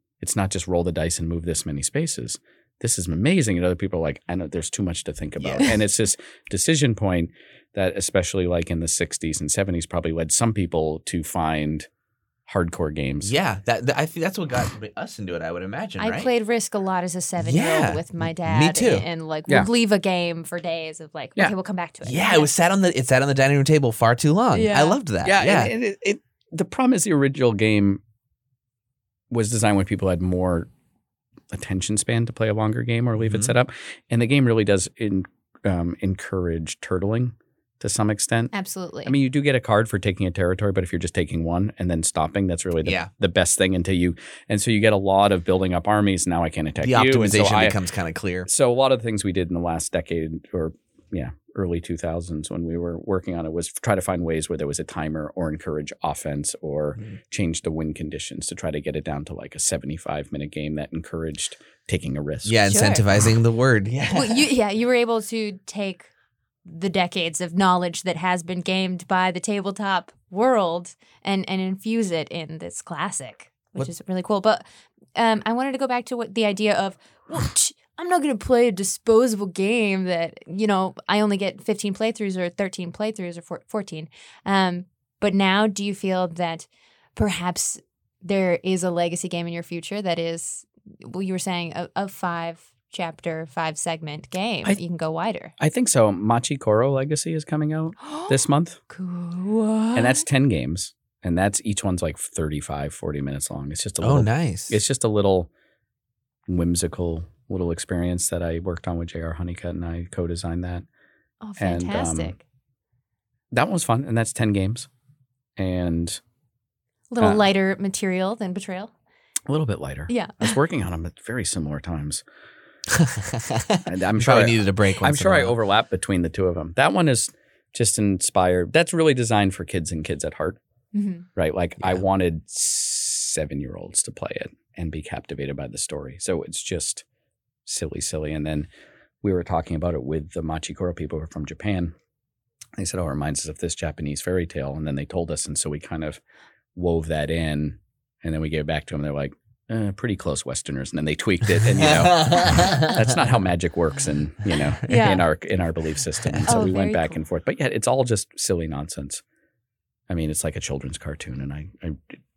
it's not just roll the dice and move this many spaces this is amazing and other people are like i know there's too much to think about Yeah. and it's this decision point that especially like in the 60s and 70s probably led some people to find hardcore games Yeah, that, that- I think that's what got us into it. I would imagine. I right? played Risk a lot as a seven year Yeah, old with my dad. me dad. too. And, like, Yeah. we'd leave a game for days of like, Yeah. okay, we'll come back to it. Yeah, it was sat on the it sat on the dining room table far too long. Yeah. I loved that. yeah, yeah. And, and it, it, the problem is the original game was designed when people had more attention span to play a longer game or leave it Mhm. set up, and the game really does in, um, encourage turtling to some extent. Absolutely. I mean, you do get a card for taking a territory, but if you're just taking one and then stopping, that's really the, Yeah. the best thing until you. And so you get a lot of building up armies. Now I can't attack the you. and so optimization I- becomes kind of clear. so a lot of the things we did in the last decade or yeah early 2000s when we were working on it was try to find ways where there was a timer or encourage offense or Mhm. change the win conditions to try to get it down to like a 75 minute game that encouraged taking a risk Yeah, Sure. incentivizing the word. Yeah. well, you, yeah, you were able to take the decades of knowledge that has been gamed by the tabletop world and and infuse it in this classic, which What- is really cool. But um, I wanted to go back to what the idea of well, I'm not going to play a disposable game that you know I only get 15 playthroughs or 13 playthroughs or 14. Um, but now, do you feel that perhaps there is a legacy game in your future that is well, you were saying a, a five chapter, five segment game. I- you can go wider. i think so machi koro legacy is coming out this month cool. and that's 10 games and that's each one's like 35 40 minutes long it's just a Oh, little nice. it's just a little whimsical little experience that I worked on with J.R. Honeycutt and I co-designed that. oh, and, um, fantastic. That one was fun, and that's ten games, and a little uh, lighter material than Betrayal. a little bit lighter. Yeah. I was working on them at very similar times. I'm I'm sure sure I I- needed a break. I'm sure I while. overlap between the two of them. That one is just inspired. That's really designed for kids and kids at heart, Mhm. right? Like I wanted seven year olds to play it and be captivated by the story. So it's just silly, silly. And then we were talking about it with the Machikoro people who are from Japan. They said, "Oh, it reminds us of this Japanese fairy tale," and then they told us, and so we kind of wove that in, and then we gave it back to them. They're like, uh, "Pretty close Westerners," and then they tweaked it, and you know. That's not how magic works, in you know, Yeah. in our in our belief system. And so Oh, we went back cool. and forth. But yeah, it's all just silly nonsense. I mean, it's like a children's cartoon, and I, I